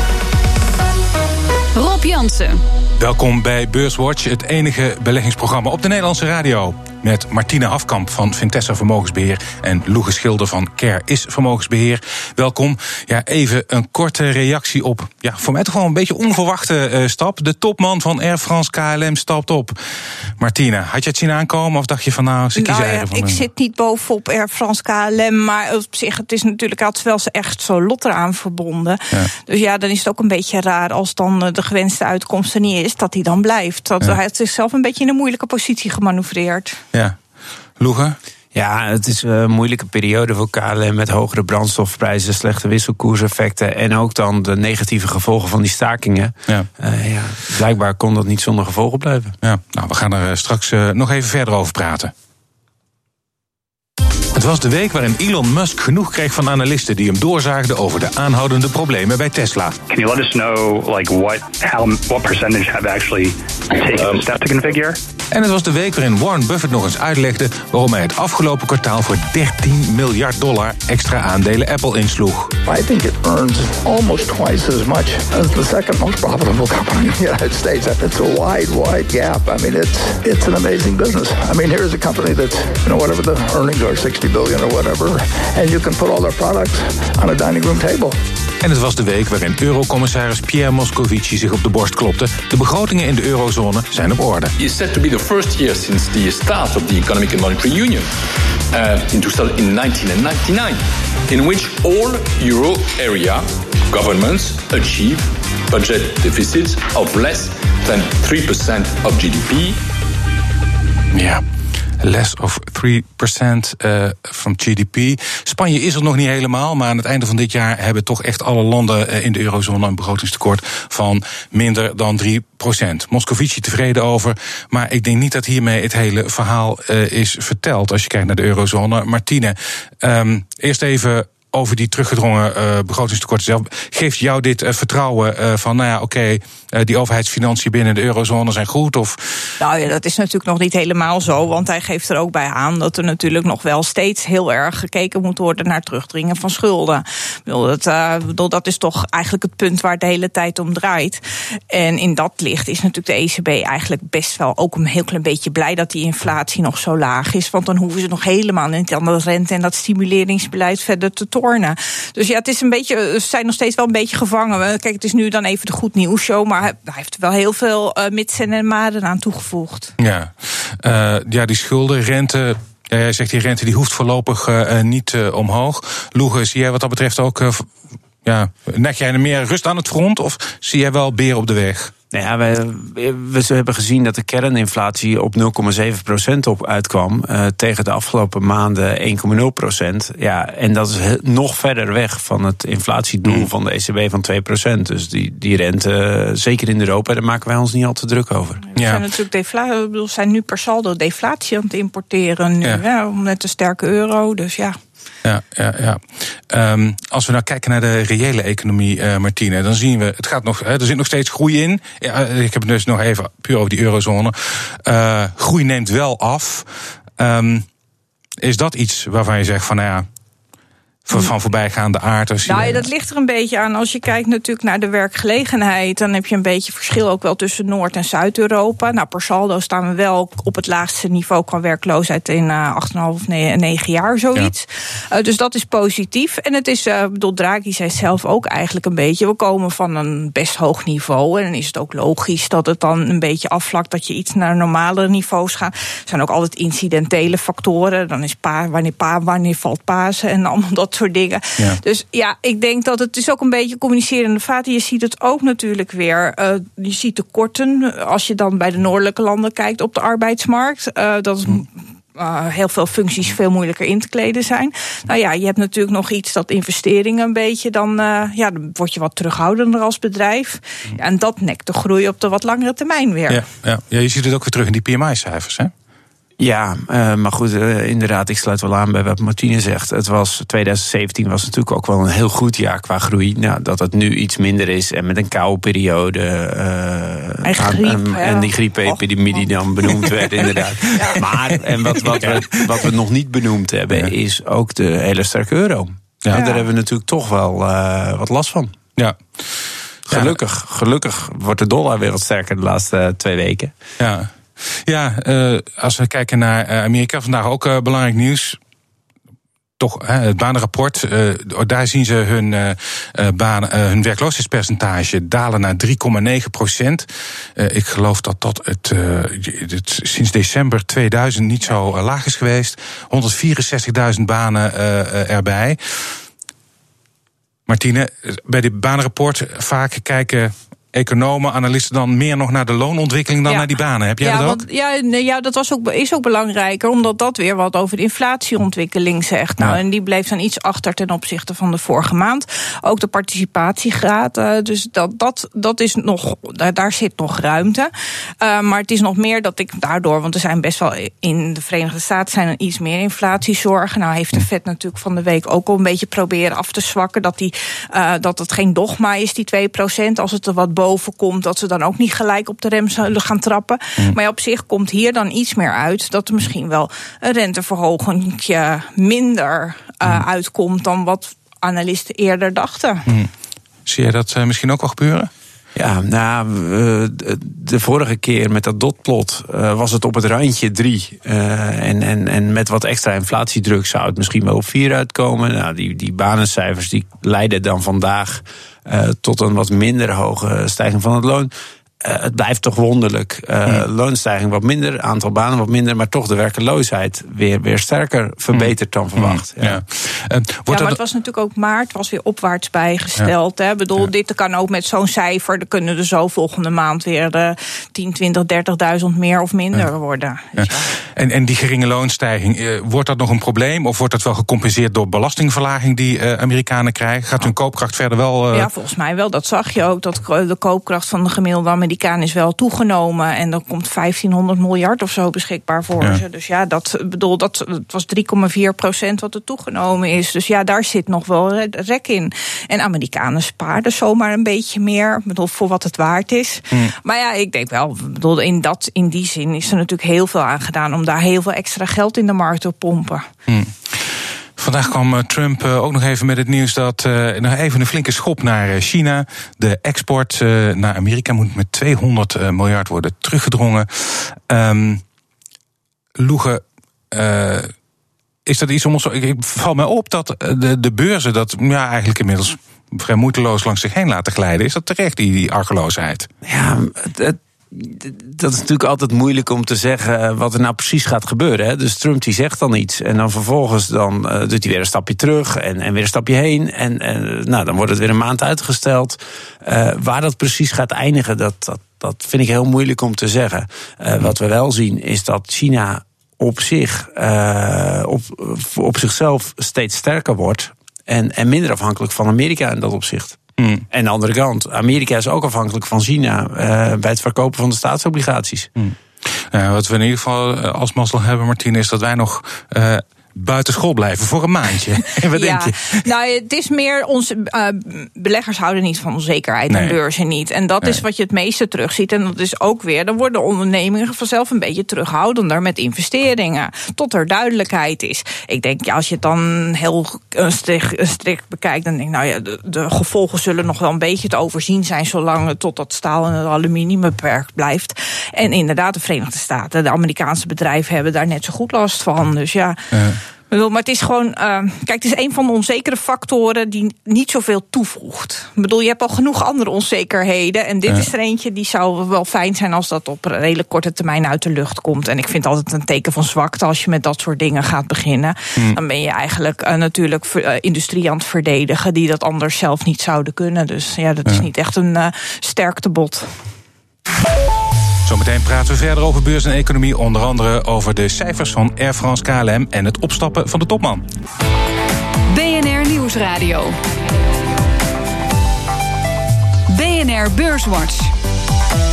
Rob Jansen. Welkom bij Beurswatch, het enige beleggingsprogramma op de Nederlandse radio. Met Martine Hafkamp van Vintessa Vermogensbeheer en Loege Schilder van Care is Vermogensbeheer. Welkom. Ja, even een korte reactie op, ja, voor mij toch wel een beetje onverwachte uh, stap. De topman van Air France KLM stapt op. Martine, had je het zien aankomen of dacht je van nou, ze kiezen nou, ja, Ik zit niet bovenop Air France KLM, maar op zich, het is natuurlijk altijd wel echt zo lot eraan verbonden. Ja. Dus ja, dan is het ook een beetje raar als dan de gewenste uitkomst er niet is, dat hij dan blijft. Dat hij heeft zichzelf een beetje in een moeilijke positie gemanoeuvreerd. Ja. Loegen? Ja, het is een moeilijke periode voor KLM met hogere brandstofprijzen, slechte wisselkoerseffecten en ook dan de negatieve gevolgen van die stakingen. Ja. Uh, ja, blijkbaar kon dat niet zonder gevolgen blijven. Ja, nou, we gaan er eh, straks uh, nog even verder over praten. Het was de week waarin Elon Musk genoeg kreeg van analisten die hem doorzaagden over de aanhoudende problemen bij Tesla. Can you let us know like what how what percentage have actually taken um, the step to configure? En het was de week waarin Warren Buffett nog eens uitlegde waarom hij het afgelopen kwartaal voor 13 miljard dollar extra aandelen Apple insloeg. I think it earns almost twice as much as the second most profitable company in the United States. It's a wide, wide gap. I mean, it's it's an amazing business. I mean, here is a company that you know whatever the earnings are, 60 billion or whatever, and you can put all their products on a dining room table. En het was de week waarin eurocommissaris Pierre Moscovici zich op de borst klopte. De begrotingen in de eurozone zijn op orde. It's said to be the first year since the start of the Economic and Monetary Union uh, in 1999, in which all euro area governments achieve budget deficits of less than 3% of GDP. Ja less of 3% uh, van GDP. Spanje is er nog niet helemaal, maar aan het einde van dit jaar hebben toch echt alle landen uh, in de eurozone een begrotingstekort van minder dan 3%. Moscovici tevreden over, maar ik denk niet dat hiermee het hele verhaal uh, is verteld als je kijkt naar de eurozone. Martine, um, eerst even over die teruggedrongen uh, begrotingstekorten zelf. Geeft jou dit uh, vertrouwen uh, van, nou ja, oké, die overheidsfinanciën binnen de eurozone zijn goed? Of? Nou ja, dat is natuurlijk nog niet helemaal zo, want hij geeft er ook bij aan dat er natuurlijk nog wel steeds heel erg gekeken moet worden naar terugdringen van schulden. Bedoel, dat, dat is toch eigenlijk het punt waar het de hele tijd om draait. En in dat licht is natuurlijk de ECB eigenlijk best wel ook een heel klein beetje blij dat die inflatie nog zo laag is. Want dan hoeven ze nog helemaal niet aan dat rente en dat stimuleringsbeleid verder te tornen. Dus ja, het is een beetje, ze zijn nog steeds wel een beetje gevangen. Kijk, het is nu dan even de goed nieuws show, maar hij heeft wel heel veel uh, mitsen en maden aan toegevoegd. Ja, ja die schulden, rente. Ja, jij zegt die rente die hoeft voorlopig niet omhoog. Loege, zie jij wat dat betreft ook. Ja, nek jij er meer rust aan het front of zie jij wel beer op de weg? Nou ja, we, we hebben gezien dat de kerninflatie op 0,7% op uitkwam. Uh, tegen de afgelopen maanden 1,0%. Ja, en dat is nog verder weg van het inflatiedoel mm. van de ECB van 2%. Dus die, die rente, zeker in Europa, daar maken wij ons niet al te druk over. We ja. zijn natuurlijk deflatie, we zijn nu per saldo deflatie aan het importeren. Nu, ja. Ja, met de sterke euro. Dus ja. Ja, ja, ja. Um, als we nou kijken naar de reële economie, uh, Martine, dan zien we, het gaat nog, er zit nog steeds groei in. Ja, ik heb het dus nog even puur over die eurozone. Uh, groei neemt wel af. Um, is dat iets waarvan je zegt van, nou ja, van voorbijgaande aard? Als nou, dat ligt er een beetje aan. Als je kijkt natuurlijk naar de werkgelegenheid, dan heb je een beetje verschil ook wel tussen Noord- en Zuid-Europa. Nou, per saldo staan we wel op het laagste niveau qua werkloosheid in uh, 8,5 of 9 jaar, zoiets. Ja. Uh, dus dat is positief. En het is, uh, bedoel, Draghi zei zelf ook eigenlijk een beetje, we komen van een best hoog niveau. En dan is het ook logisch dat het dan een beetje afvlakt, dat je iets naar normalere niveaus gaat. Er zijn ook altijd incidentele factoren. Dan is pa, wanneer pa, wanneer valt Pasen en allemaal dat soort dingen. Ja. Dus ja, ik denk dat het is ook een beetje communicerende vaten. Je ziet het ook natuurlijk weer. Uh, je ziet tekorten als je dan bij de noordelijke landen kijkt op de arbeidsmarkt. Uh, dat is hm. Uh, heel veel functies veel moeilijker in te kleden zijn. Nou ja, je hebt natuurlijk nog iets dat investeringen een beetje dan, uh, ja, dan word je wat terughoudender als bedrijf. Ja, en dat nekt de groei op de wat langere termijn weer. Ja, ja. ja, je ziet het ook weer terug in die PMI-cijfers, hè? Ja, uh, maar goed, uh, inderdaad, ik sluit wel aan bij wat Martine zegt. Het was, 2017 was natuurlijk ook wel een heel goed jaar qua groei. Nou, dat het nu iets minder is en met een koude periode. Uh, en, griep, en, en die griepepidemie die dan benoemd werd, inderdaad. Ja. Maar, en wat, wat, we, wat we nog niet benoemd hebben, is ook de hele sterke euro. Ja. Daar hebben we natuurlijk toch wel wat last van. Ja. Gelukkig, gelukkig wordt de dollar weer wat sterker de laatste twee weken. Ja. Ja, uh, als we kijken naar eh, Amerika, vandaag ook uh, belangrijk nieuws toch het banenrapport, daar zien ze hun, baan, hun werkloosheidspercentage dalen naar 3,9 procent. ik geloof dat dat het, het, sinds december 2000 niet zo laag is geweest. 164.000 banen erbij. Martine, bij dit banenrapport vaak kijken economen, analisten dan meer nog naar de loonontwikkeling dan naar die banen. Heb jij ja, dat ook? ja, nee, ja, dat was ook, is ook belangrijker, omdat dat weer wat over de inflatieontwikkeling zegt. Nou, en die bleef dan iets achter ten opzichte van de vorige maand. Ook de participatiegraad, uh, dus dat, dat, dat is nog, daar, daar zit nog ruimte. Uh, maar het is nog meer dat ik daardoor, want er zijn best wel in de Verenigde Staten zijn er iets meer inflatiezorgen. Nou heeft de Fed natuurlijk van de week ook al een beetje proberen af te zwakken dat, die, uh, dat het geen dogma is, die 2%, als het er wat boven boven komt, dat ze dan ook niet gelijk op de rem zullen gaan trappen. Mm. Maar ja, op zich komt hier dan iets meer uit dat er misschien wel een renteverhoging minder uh, uitkomt dan wat analisten eerder dachten. Mm. Zie jij dat uh, misschien ook al gebeuren? Ja, nou, de vorige keer met dat dotplot uh, was het op het randje 3. Uh, en, en, en met wat extra inflatiedruk zou het misschien wel op 4 uitkomen. Nou, die, die banencijfers die leiden dan vandaag tot een wat minder hoge stijging van het loon. Uh, het blijft toch wonderlijk. Uh, Loonstijging wat minder, aantal banen wat minder, maar toch de werkeloosheid weer, weer sterker verbeterd dan verwacht. Ja, ja. ja. maar het was natuurlijk ook maart, was weer opwaarts bijgesteld. Ja. Hè? bedoel, dit kan ook met zo'n cijfer, dan kunnen er zo volgende maand weer de 10, 20, 30.000 meer of minder worden. Dus en, en die geringe loonstijging, uh, wordt dat nog een probleem? Of wordt dat wel gecompenseerd door belastingverlaging die Amerikanen krijgen? Gaat hun koopkracht verder wel. Ja, volgens mij wel. Dat zag je ook, dat de koopkracht van de gemiddelde Amerikaan is wel toegenomen. En er komt 1500 miljard of zo beschikbaar voor ja. ze. Dus ja, dat bedoel, dat het was 3,4 procent wat er toegenomen is. Dus ja, daar zit nog wel rek in. En Amerikanen spaarden zomaar een beetje meer. bedoel, voor wat het waard is. Mm. Maar ja, ik denk wel, bedoel, in, dat, in die zin is er natuurlijk heel veel aan gedaan om daar heel veel extra geld in de markt te pompen. Mm. Vandaag kwam eh, Trump eh, ook nog even met het nieuws dat uh, nog even een flinke schop naar China. De export naar Amerika moet met 200 miljard worden teruggedrongen. Um, Loege, uh, is dat iets om ons. Ik val mij op dat de, de beurzen dat ja, eigenlijk inmiddels vrij moeiteloos langs zich heen laten glijden. Is dat terecht, die, die argeloosheid? Ja, het, dat is natuurlijk altijd moeilijk om te zeggen eh, wat er nou precies gaat gebeuren. Hè? Dus Trump die zegt dan iets en dan vervolgens dan, uh, doet hij weer een stapje terug en, en weer een stapje heen. En, en nou, dan wordt het weer een maand uitgesteld. Uh, waar dat precies gaat eindigen, dat, dat, dat vind ik heel moeilijk om te zeggen. Uh, wat we wel zien is dat China op zich, op, op zichzelf steeds sterker wordt. En, en minder afhankelijk van Amerika in dat opzicht. Mm. En de andere kant, Amerika is ook afhankelijk van China uh, bij het verkopen van de staatsobligaties. Mm. Uh, wat we in ieder geval eh, als mazzel hebben, Martine, is dat wij nog uh, buitenschool blijven voor een maandje. Wat ja, denk je? Nou, het is meer onze uh, beleggers houden niet van onzekerheid nee. en beurzen niet. En dat nee. is wat je het meeste terugziet. En dat is ook weer, dan worden ondernemingen vanzelf een beetje terughoudender met investeringen. Tot er duidelijkheid is. Ik denk, ja, als je het dan heel strikt, strikt bekijkt, dan denk ik, nou ja, de, de, gevolgen zullen nog wel een beetje te overzien zijn, zolang het tot dat staal en het aluminium beperkt blijft. En inderdaad, de Verenigde Staten, de Amerikaanse bedrijven hebben daar net zo goed last van. Dus ja. ja. Bedoel, maar het is gewoon. Uh, kijk, het is een van de onzekere factoren die niet zoveel toevoegt. Ik bedoel, je hebt al genoeg andere onzekerheden. En dit ja. is er eentje die zou wel fijn zijn als dat op een redelijk korte termijn uit de lucht komt. En ik vind altijd een teken van zwakte als je met dat soort dingen gaat beginnen. Hmm. Dan ben je eigenlijk uh, natuurlijk uh, industrie aan het verdedigen die dat anders zelf niet zouden kunnen. Dus ja, dat is niet echt een uh, sterktebod. Zometeen praten we verder over beurs en economie. Onder andere over de cijfers van Air France KLM en het opstappen van de topman. BNR Nieuwsradio. BNR Beurswatch.